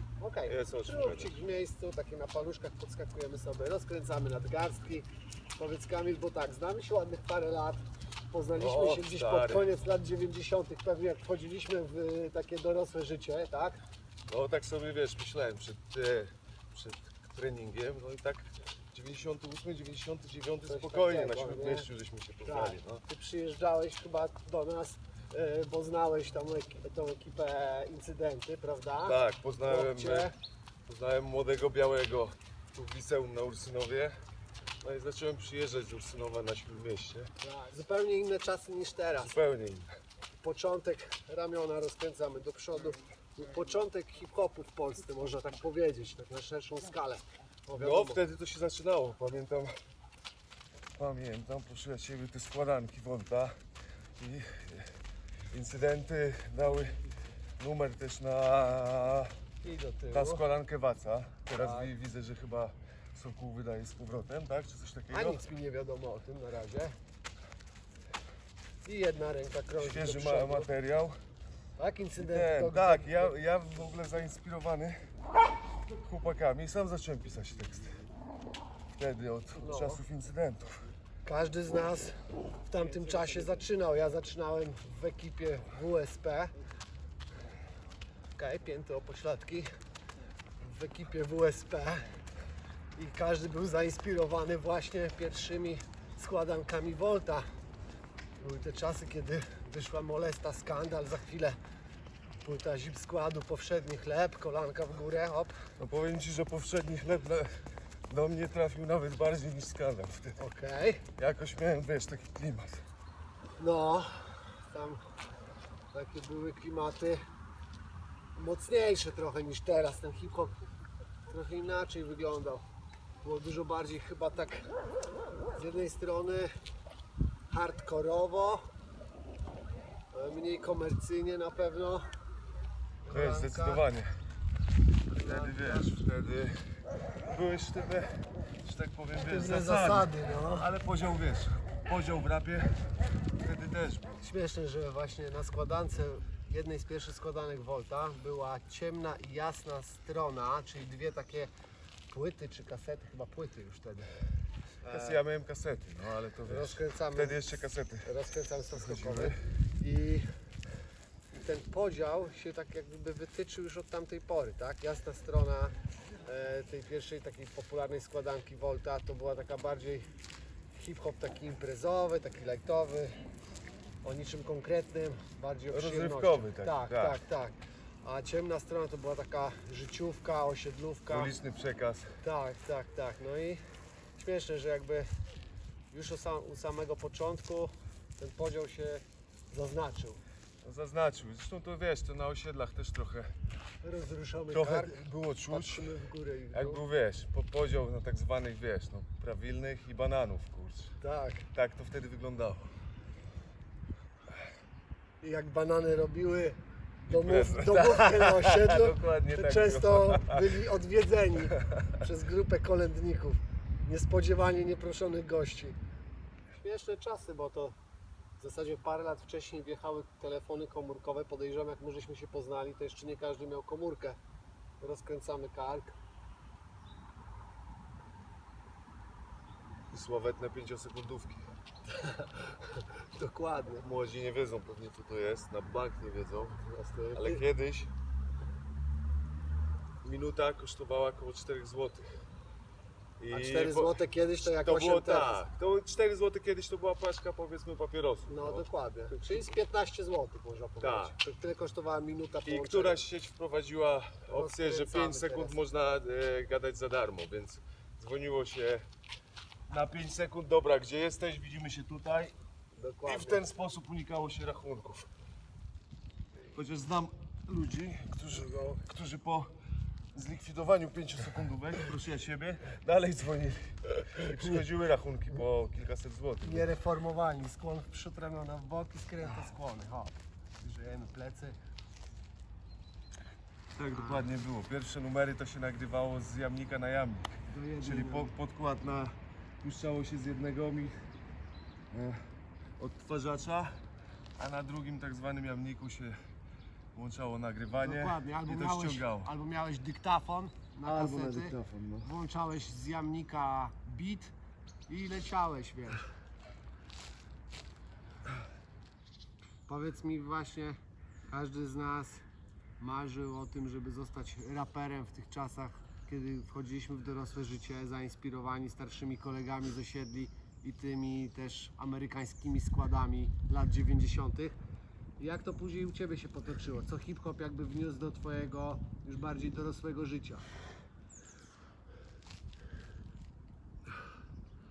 Okej, Jest o czym Żółcik w miejscu, takie na paluszkach podskakujemy sobie, rozkręcamy nadgarstki. Powiedz Kamil, bo tak, znamy się ładnych parę lat. Poznaliśmy O, się gdzieś stary. pod koniec lat 90., pewnie jak wchodziliśmy w y, takie dorosłe życie, tak? No tak sobie wiesz, myślałem przed, e, przed treningiem, no i tak 98, 99 Coś spokojnie na takiego? Śródmieściu żeśmy się poznali. No. Ty przyjeżdżałeś chyba do nas, y, bo znałeś tą, tą ekipę incydenty, prawda? Tak, poznałem, Chłopcie. e, poznałem młodego białego tu w liceum na Ursynowie. No i zacząłem przyjeżdżać z Ursynowa na Śródmieście. Tak, zupełnie inne czasy niż teraz. Zupełnie inne. Początek ramiona rozkręcamy do przodu. Początek hip-hopu w Polsce, można tak powiedzieć, tak na szerszą skalę. No wiadomo, wtedy to się zaczynało, pamiętam. Pamiętam, proszę Ciebie, te składanki Wonta i e, incydenty dały numer też na, na składankę Waca. Teraz Tak. wi- widzę, że chyba Sokół wydaje z powrotem, tak? Czy coś A takiego? nic mi nie wiadomo o tym na razie. I jedna ręka krąży Świeży ma materiał. Tak, incydent. Tak, ja, ja w ogóle zainspirowany chłopakami sam zacząłem pisać teksty. Wtedy od, No. czasów incydentów. Każdy z nas w tamtym czasie zaczynał. Ja zaczynałem w ekipie WSP. Okej, pięty o pośladki. W ekipie WSP. I każdy był zainspirowany właśnie pierwszymi składankami Volta. Były te czasy, kiedy wyszła molesta skandal, za chwilę płyta zip składu, powszedni chleb, kolanka w górę, hop. No powiem Ci, że powszedni chleb do mnie trafił nawet bardziej niż skandal wtedy. Okej. Jakoś miałem, wiesz, taki klimat. No, tam takie były klimaty mocniejsze trochę niż teraz. Ten hip-hop trochę inaczej wyglądał. Było dużo bardziej chyba tak z jednej strony hardkorowo, mniej komercyjnie na pewno. Wiesz, Kolanka. zdecydowanie. Wtedy, wiesz, wtedy były sztywne, że tak powiem, wiesz, zasady. zasady, no. Ale podział, wiesz, podział w rapie wtedy też był. Śmieszne, że właśnie na składance jednej z pierwszych składanek Volta była ciemna i jasna strona, czyli dwie takie płyty czy kasety, chyba płyty już wtedy. Kas- Ja miałem kasety, no ale to wiesz, Rozkręcamy. wtedy jeszcze kasety. Rozkręcam stosunkowy i ten podział się tak jakby wytyczył już od tamtej pory, tak? Jasna strona e, tej pierwszej takiej popularnej składanki Volta to była taka bardziej hip-hop taki imprezowy, taki lightowy, o niczym konkretnym, bardziej o Rozrywkowy przyjemnościach. tak, tak. tak, tak. A ciemna strona to była taka życiówka, osiedlówka. Uliczny przekaz. Tak, tak, tak. No i śmieszne, że jakby już u, sam, u samego początku ten podział się zaznaczył. No, zaznaczył. Zresztą to wiesz, to na osiedlach też trochę, Rozruszamy trochę kark, było czuć. w górę i w Jak dół. był, wiesz, po, podział na tak zwanych, wiesz, no, prawilnych i bananów, kurczę. Tak. Tak to wtedy wyglądało. I jak banany robiły domów, domówkę na osiedlu, Dokładnie tak często byli odwiedzeni przez grupę kolędników. Niespodziewanie nieproszonych gości. Śmieszne czasy, bo to w zasadzie parę lat wcześniej wjechały telefony komórkowe. Podejrzewam, jak my żeśmy się poznali, to jeszcze nie każdy miał komórkę. Rozkręcamy kark. I sławetne pięciosekundówki. Dokładnie. Młodzi nie wiedzą pewnie co to jest, na bank nie wiedzą, Jasne. ale kiedyś minuta kosztowała około 4 zł. I A 4 po- zł kiedyś to jak To 8 było teraz. tak, to 4 zł kiedyś to była paczka powiedzmy papierosów. No dokładnie. Czyli z 15 zł można powiedzieć. Tak. Tyle kosztowała minuta I połączenia. któraś sieć wprowadziła opcję, że Rozkręcamy 5 sekund teraz. można e, gadać za darmo, więc dzwoniło się na 5 sekund, dobra, gdzie jesteś, widzimy się tutaj Dokładnie. i w ten sposób unikało się rachunków. Chociaż znam ludzi, którzy, którzy po zlikwidowaniu 5 sekundówek, proszę ja siebie, dalej dzwonili i przychodziły rachunki po kilkaset złotych. Niereformowani, skłon w przód, ramiona w bok i skręta skłony. Hop. Żyjemy plecy. Tak dokładnie było. Pierwsze numery to się nagrywało z jamnika na jamnik. Czyli po, podkład na puszczało się z jednego mi e, odtwarzacza, a na drugim tak zwanym jamniku się włączało nagrywanie Dokładnie, albo i to miałeś, ściągało. albo miałeś dyktafon na kasety, dyktafon, no. włączałeś z jamnika beat i leciałeś, wiesz. Powiedz mi właśnie, każdy z nas marzył o tym, żeby zostać raperem w tych czasach, kiedy wchodziliśmy w dorosłe życie, zainspirowani starszymi kolegami z osiedli i tymi też amerykańskimi składami lat 90. Jak to później u Ciebie się potoczyło? Co hip-hop jakby wniósł do Twojego już bardziej dorosłego życia?